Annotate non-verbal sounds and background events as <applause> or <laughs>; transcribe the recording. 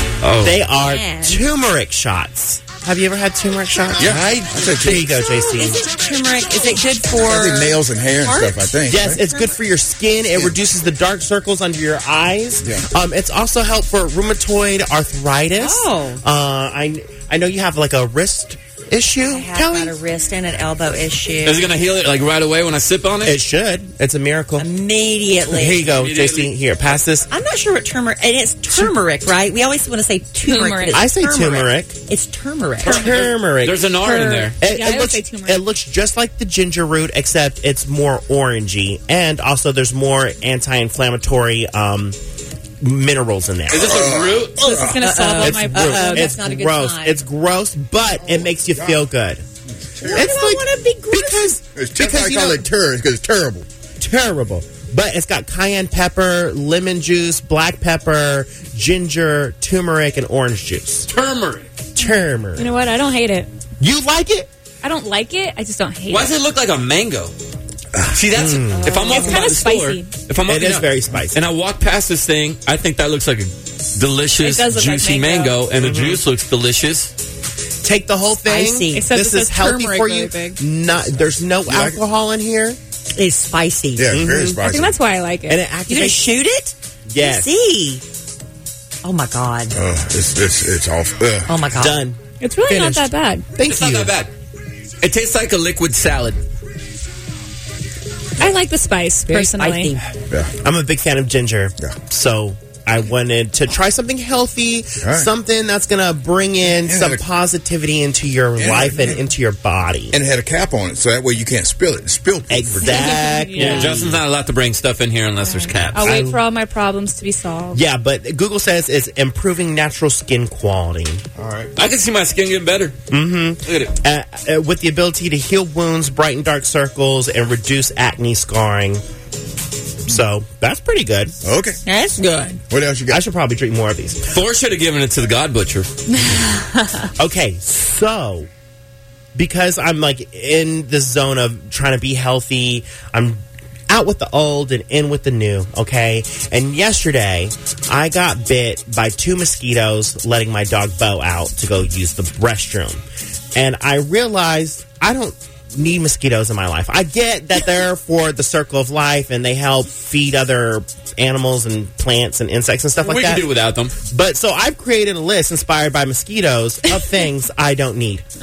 Oh. They are And- turmeric shots. Have you ever had turmeric shots? Yeah. Right? There you go, JC. Turmeric is it good for Yes, it's good for your skin. It reduces the dark circles under your eyes. Um, it's also help for rheumatoid arthritis. Oh. Uh, I I know you have like a wrist issue? I have got a wrist and an elbow issue. Is it going to heal it like right away when I sip on it? It should. It's a miracle. Immediately. Here you go, JC. Here, pass this. I'm not sure what turmeric. And it's turmeric, right? We always want to say turmeric. but it's I say turmeric. It's turmeric. Turmeric. There's an R in there. It, Yeah, I it looks, would say it looks just like the ginger root, except it's more orangey, and also there's more anti-inflammatory um, minerals in there. Is this a root? This is gonna solve all It's my gross. problems. That's It's not a good gross. sign. It's gross, but it makes you feel good. It's like because It's just because, I call it turd because it's terrible. terrible. But it's got cayenne pepper, lemon juice, black pepper, ginger, turmeric, and orange juice. Turmeric. Turmeric. You know what? I don't hate it. You like it? I don't like it. I just don't hate Why it. does it look like a mango? See, that's if I'm It's walking by kinda the store. spicy. If I'm Mm. It walking is out- very spicy. and I walk past this thing, I think that looks like a delicious, It does look like juicy mango. mango. and Mhm. the juice looks delicious. Take the whole thing. Spicy. It says This it is says healthy turmeric for really you. big. Not there's no like it? alcohol in here. It's spicy. Yeah, it's very Mhm. spicy. I think that's why I like it. And it activates- You gonna shoot it? Yes. See. Oh my god. Ugh, it's it's it's awful. Ugh. Um, Oh my god. Done. It's really Finished. not that bad. Thank it's not that bad. It tastes like a liquid salad. I like the spice personally. I'm a big fan of ginger. So I wanted to try something healthy, something that's going to bring in some positivity into your life and into your body. And it had a cap on it, so that way you can't spill it. It's spilled. Exactly. Yeah. Justin's not allowed to bring stuff in here unless there's caps. I'll wait for all my problems to be solved. Yeah, but Google says it's improving natural skin quality. All right. I can see my skin getting better. Mm-hmm. Look at it. Uh, uh, with the ability to heal wounds, brighten dark circles, and reduce acne scarring. So that's pretty good. Okay. That's good. What else you got? I should probably drink more of these. Thor should have given it to the God Butcher. okay, so because I'm like in the zone of trying to be healthy, I'm out with the old and in with the new, okay? And yesterday, I got bit by two mosquitoes letting my dog Bo out to go use the restroom. And I realized I don't need mosquitoes in my life. I get <laughs> that they're for the circle of life and they help feed other animals and plants and insects and stuff like we that. can do without them. But so I've created a list inspired by mosquitoes of things I don't need.